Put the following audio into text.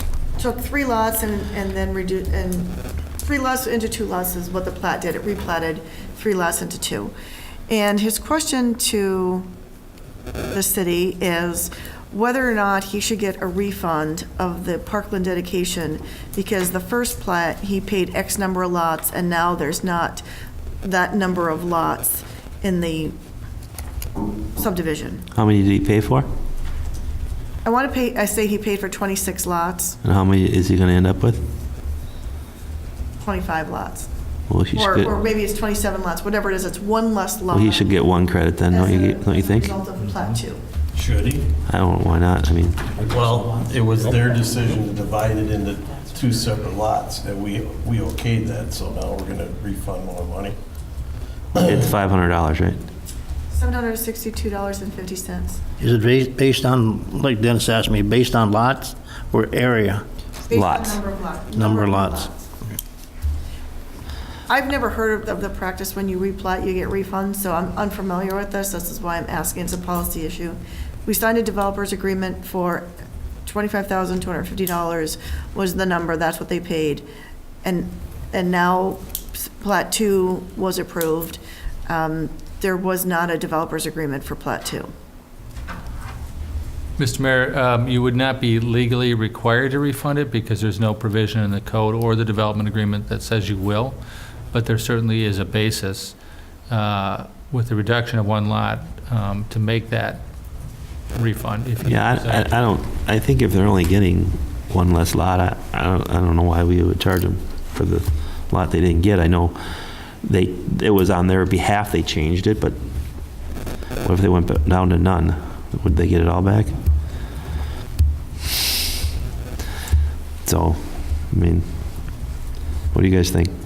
took three lots and, and then reduced, and three lots into two lots is what the plat did. It replatted three lots into two. And his question to the city is whether or not he should get a refund of the Parkland dedication, because the first plat, he paid X number of lots, and now there's not that number of lots in the subdivision. how many did he pay for? I want to pay, I say he paid for 26 lots, And how many is he gonna end up with? 25 lots. Well, he should Or, or get, maybe it's 27 lots, whatever it is, it's one less lot. well, he should get one credit then, don't you, don't you think? As a result of plat two. Should he? I don't, why not? I mean, Well, it was their decision to divide it into two separate lots, and we, we okayed that, so now we're gonna refund more money. it's five hundred dollars, right? $762.50. Is it ba- based on, like Dennis asked me, based on lots or area? Based on Lots. Number of lots. Number of lots. I've never heard of- of the practice when you replat, you get refunds, so I'm unfamiliar with this. This is why I'm asking. It's a policy issue. We signed a developer's agreement for $25,250 was the number. That's what they paid. And, and now plat two was approved. Um, There was not a developer's agreement for plat two. Mr. Mayor, um, you would not be legally required to refund it because there's no provision in the code or the development agreement that says you will, but there certainly is a basis uh, with the reduction of one lot um, to make that refund if you Yeah, I, I desire. I don't, I think if they're only getting one less lot, I, I don't, I don't know why we would charge them for the lot they didn't get. I know they, it was on their behalf they changed it, but what if they went ba- down to none? Would they get it all back? So, I mean, what do you guys think?